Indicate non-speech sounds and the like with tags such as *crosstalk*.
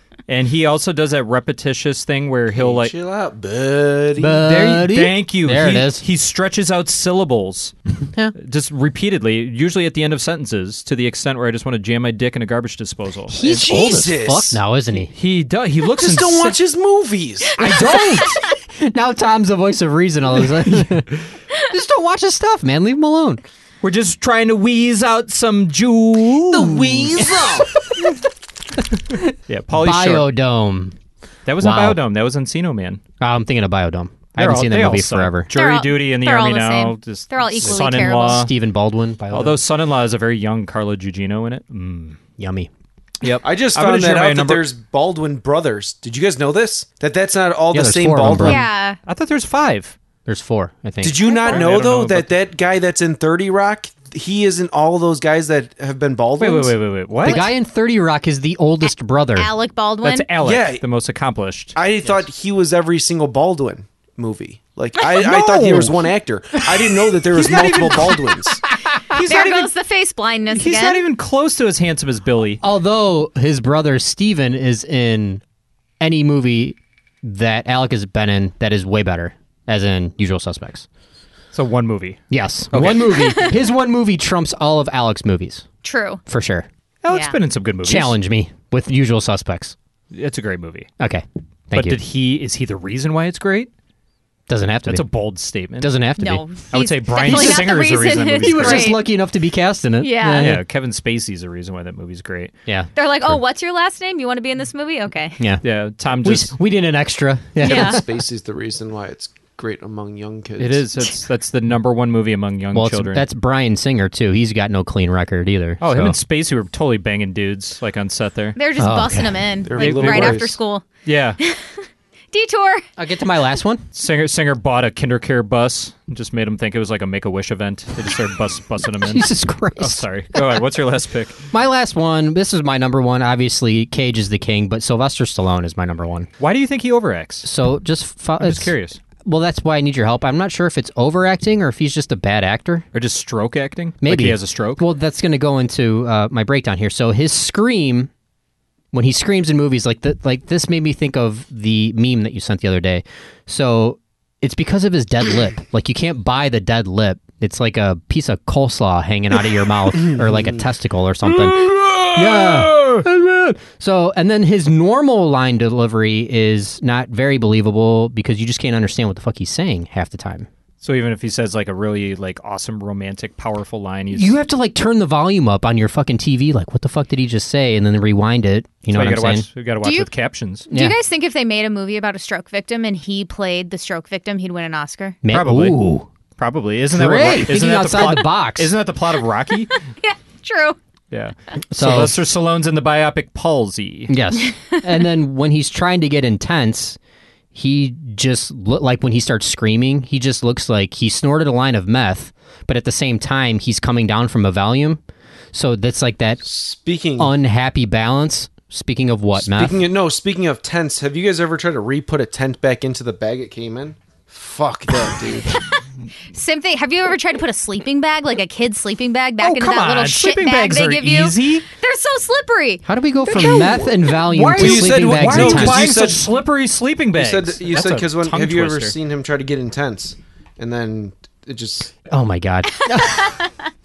And he also does that repetitious thing where he'll like chill out, buddy. There you- Buddy. thank you. There it he, is. He stretches out syllables, just repeatedly, usually at the end of sentences, to the extent where I just want to jam my dick in a garbage disposal. He's Jesus. old as fuck now, isn't he? He does. *laughs* He looks. Just don't insane. watch his movies. I don't. *laughs* now Tom's the voice of reason. All of a sudden, just don't watch his stuff, man. Leave him alone. We're just trying to wheeze out some jewels. The weasel. Yeah, Polly Biodome. That wasn't Wow. Uh, Biodome. *laughs* That was Encino Man. I'm thinking of Biodome. I They're Ah, haven't all- seen that they all movie suck. forever. Jury They're all- duty in the they're all Army the now, same. just They're all equally son-in-law. terrible. Stephen Baldwin. Biodome. Although son-in-law is a very young Carlo Gugino in it. Mm. Yummy. Yep. I just I'm gonna found that share my out that number- there's Baldwin brothers. Did you guys know this? That that's not all the Yeah, there's same four of 'em, Baldwin. bro. Yeah. I thought there's five. There's four, I think. Did you I not don't know know though about that that guy that's in Thirty Rock, he isn't all those guys that have been Wait, Baldwin. wait, wait, wait, wait. What? The guy in 30 Rock is the oldest brother. Alec Baldwin. That's Alec, *laughs* Yeah. the most accomplished. I thought he was every single Baldwin movie. *laughs* Like I, I thought there was No. one actor. I didn't know that there was He's not multiple even- Baldwins. there goes the face blindness He's again. not even close to as handsome as Billy. Although his brother Steven is in any movie that Alec has been in that is way better, as in Usual Suspects. So one movie. Yes. One *laughs* movie. his one movie trumps all of Alec's movies. True. For sure. Alec's been in some good movies. Challenge me with Usual Suspects. It's a great movie. Okay. Thank but you. did he? Is he the reason why it's great? Doesn't have to That's be. a bold statement. Doesn't have to No, be. I would say He's Brian definitely not the Singer is the reason reason. That it's movie's He was great. just lucky enough to be cast in it. Yeah. yeah, Kevin Spacey's the reason why that movie's great. Yeah. They're like, oh, what's your last name? You want to be in this movie? Okay. Yeah. Yeah. Tom We, just. we did an extra. Yeah. Yeah. Spacey's the reason why it's great among young kids. it is. That's, that's the number one movie among young Well, it's, children. that's Brian Singer, too. He's got no clean record either. oh, him so- and Spacey were totally banging dudes like on set there. They're just Oh, busting okay. them in, They're like little right boys. after school. Yeah. Detour. I'll get to my last one. Singer Singer bought a KinderCare bus. and Just made him think it was like a Make a Wish event. They just started bus, *laughs* busting him in. Jesus Christ. Oh, sorry. Go ahead. What's your last pick? My last one. This is my number one. Obviously, Cage is the king, but Sylvester Stallone is my number one. Why do you think he overacts? So just, fo- I'm just it's- curious. Well, that's why I need your help. I'm not sure if it's overacting or if he's just a bad actor. Or just stroke acting? Like Maybe he has a stroke. Well, that's going to go into uh, my breakdown here. So his scream, when he screams in movies, like the, like this made me think of the meme that you sent the other day. So it's because of his dead lip. Like you can't buy the dead lip. It's like a piece of coleslaw hanging out of *laughs* your mouth, or like a Mm. testicle or something. yeah. *laughs* So, and then his normal line delivery is not very believable because you just can't understand what the fuck he's saying half the time. So even if he says like a really like awesome romantic powerful line, he's You have to like turn the volume up on your fucking TV. Like, what the fuck did he just say? And then rewind it. You know That's why what I'm gotta saying? watch, you got to watch you- with captions. Do you guys think if they made a movie about a stroke victim and he played the stroke victim, he'd win an Oscar? Ma- Probably. Ooh. Probably isn't that Great. what, isn't Thinking that outside the, plot, the box. *laughs* Isn't that the plot of Rocky? Yeah, true. yeah. So- Sylvester Stallone's in the biopic palsy. *laughs* Yes. and then when he's trying to get intense, he just look like when he starts screaming, he just looks like he snorted a line of meth, but at the same time he's coming down from a volume. So that's like that speaking unhappy balance. Speaking of what meth? Speaking of, no, speaking of tents, have you guys ever tried to re-put a tent back into the bag it came in? Fuck that, dude. Same thing. Have you ever tried to put a sleeping bag, like a kid's sleeping bag, back into Oh, come that little on. shit Sleeping bag bags they are give you? easy. They're so slippery. How do we go They're- from meth and Valium Why are to you sleeping said- bags why are and you tents? buying such slippery sleeping You bags? said that- you That's said a because when tongue have you ever twister. seen him try to get intense and then it just Oh my *laughs* god.